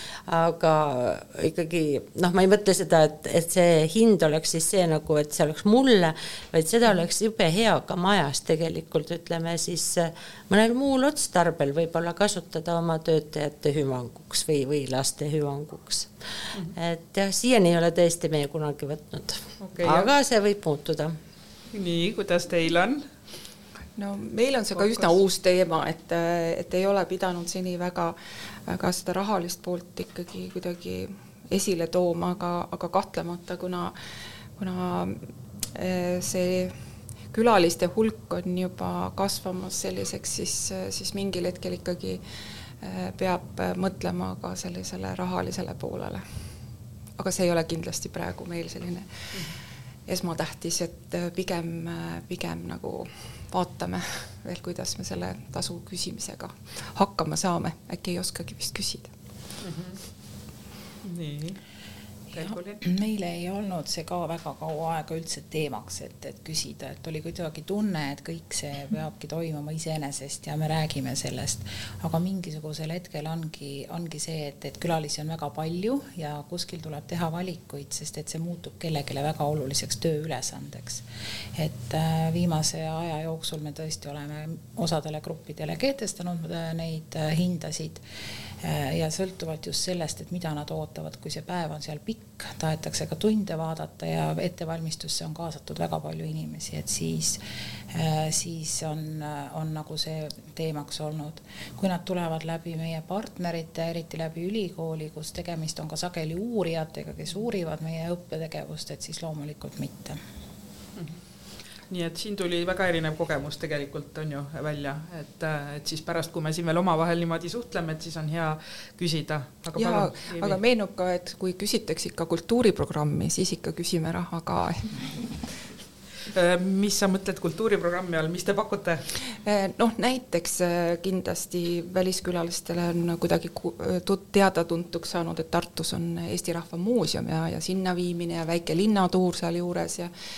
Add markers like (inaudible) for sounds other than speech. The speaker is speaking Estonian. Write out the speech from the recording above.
aga ikkagi noh, ma ei mõtle seda, et, et see hind oleks siis see nagu, et see oleks mulle, vaid seda oleks jube hea ka majas tegelikult ütleme siis mõnel muul otstarbel võib-olla kasutada oma töötajate hüvanguks või, või laste hüvanguks. -hmm. et jah, siiani ei ole tõesti meie kunagi võtnud okay,, aga jah. see võib muutuda. nii, kuidas teil on? no meil on see ka üsna uus teema, et, et ei ole pidanud seni väga, väga seda rahalist poolt ikkagi kuidagi esile tooma, aga, aga kahtlemata, kuna, kuna eh, see külaliste hulk on juba kasvamas selliseks, siis, siis mingil hetkel ikkagi eh, peab mõtlema ka sellisele rahalisele poolele. Aga see ei ole kindlasti praegu meil selline esmatähtis, et pigem, pigem nagu vaatame veel, kuidas me selle tasu küsimisega hakkama saame, äkki ei oskagi vist küsida mm. -hmm. nii meil ei olnud see ka väga kaua aega üldse teemaks, et, et küsida, et oli kuidagi tunne, et kõik see peabki toimuma iseenesest ja me räägime sellest. aga mingisugusel hetkel ongi, ongi see, et, et külalisi on väga palju ja kuskil tuleb teha valikuid, sest et see muutub kellelegi väga oluliseks tööülesandeks. et äh, viimase aja jooksul me tõesti oleme osadele gruppidele kehtestanud äh, neid äh, hindasid ja sõltuvalt just sellest, et mida nad ootavad, kui see päev on seal pikk, tahetakse ka tunde vaadata ja ettevalmistusse on kaasatud väga palju inimesi, et siis, äh, siis on, on nagu see teemaks olnud. kui nad tulevad läbi meie partnerite, eriti läbi ülikooli, kus tegemist on ka sageli uurijatega, kes uurivad meie õppetegevust, et siis loomulikult mitte nii et siin tuli väga erinev kogemus tegelikult on ju välja, et, et siis pärast, kui me siin veel omavahel niimoodi suhtleme, et siis on hea küsida. ja, aga meenub ka, et kui küsitakse ikka kultuuriprogrammi, siis ikka küsime raha ka. Äh, (laughs) mis sa mõtled kultuuriprogrammi all, mis te pakute? Äh, noh, näiteks äh, kindlasti väliskülalistele on kuidagi teada-tuntuks saanud, et Tartus on Eesti Rahva Muuseum ja, ja sinna viimine ja väike linnatuur sealjuures ja